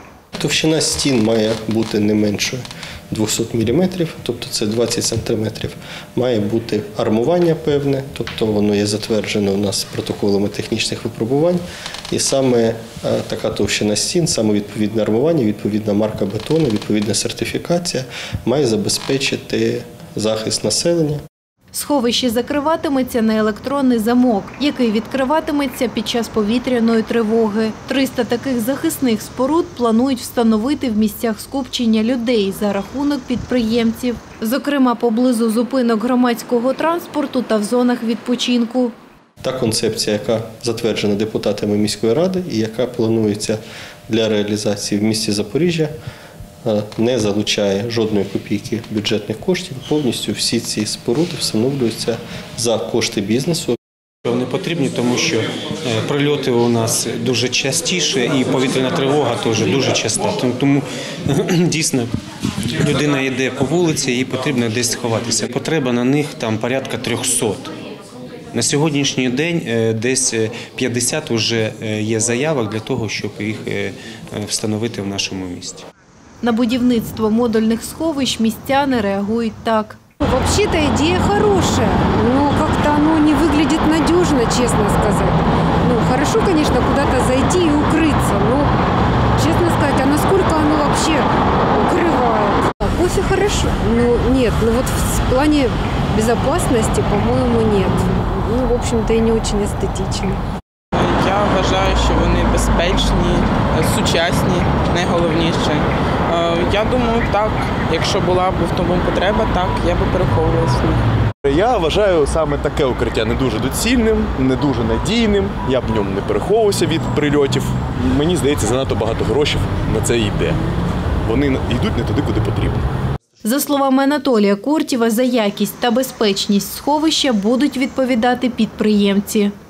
Товщина стін має бути не меншою 200 мм, тобто це 20 см. Має бути армування певне, тобто воно є затверджено у нас протоколами технічних випробувань. І саме е, така товщина стін, саме відповідне армування, відповідна марка бетону, відповідна сертифікація має забезпечити захист населення. Сховище закриватиметься на електронний замок, який відкриватиметься під час повітряної тривоги. 300 таких захисних споруд планують встановити в місцях скупчення людей за рахунок підприємців, зокрема поблизу зупинок громадського транспорту та в зонах відпочинку. Та концепція, яка затверджена депутатами міської ради і яка планується для реалізації в місті Запоріжжя, не залучає жодної копійки бюджетних коштів. Повністю всі ці споруди встановлюються за кошти бізнесу. Вони потрібні, тому що е, прильоти у нас дуже частіше і повітряна тривога теж дуже часта. Тому- дійсно людина йде по вулиці, їй потрібно десь сховатися. Потреба на них там порядка 300. На сьогоднішній день е, десь е, 50 вже е, є заявок для того, щоб їх е, е, встановити в нашому місті. На будівництво модульних сховищ містяни реагують так. Взагалі-то ідея хороша, але як-то воно не виглядає надіжно, чесно сказати. Ну, хорошо, звісно, куди-то зайти і укритися, але, чесно сказати, а наскільки воно взагалі укриває? Кофе хорошо, ну, ні, ну, от в плані безпечності, по-моєму, ні. Ну, в общем-то, і не дуже естетично. Я вважаю, що вони безпечні, сучасні, найголовніше. Е, Я думаю, так, якщо була б в тому потреба, так, я би них. Я вважаю саме таке укриття не дуже доцільним, не дуже надійним. Я б в ньому не переховувався від прильотів. Мені здається, занадто багато грошей на це йде. Вони йдуть не туди, куди потрібно. За словами Анатолія Куртєва, за якість та безпечність сховища будуть відповідати підприємці.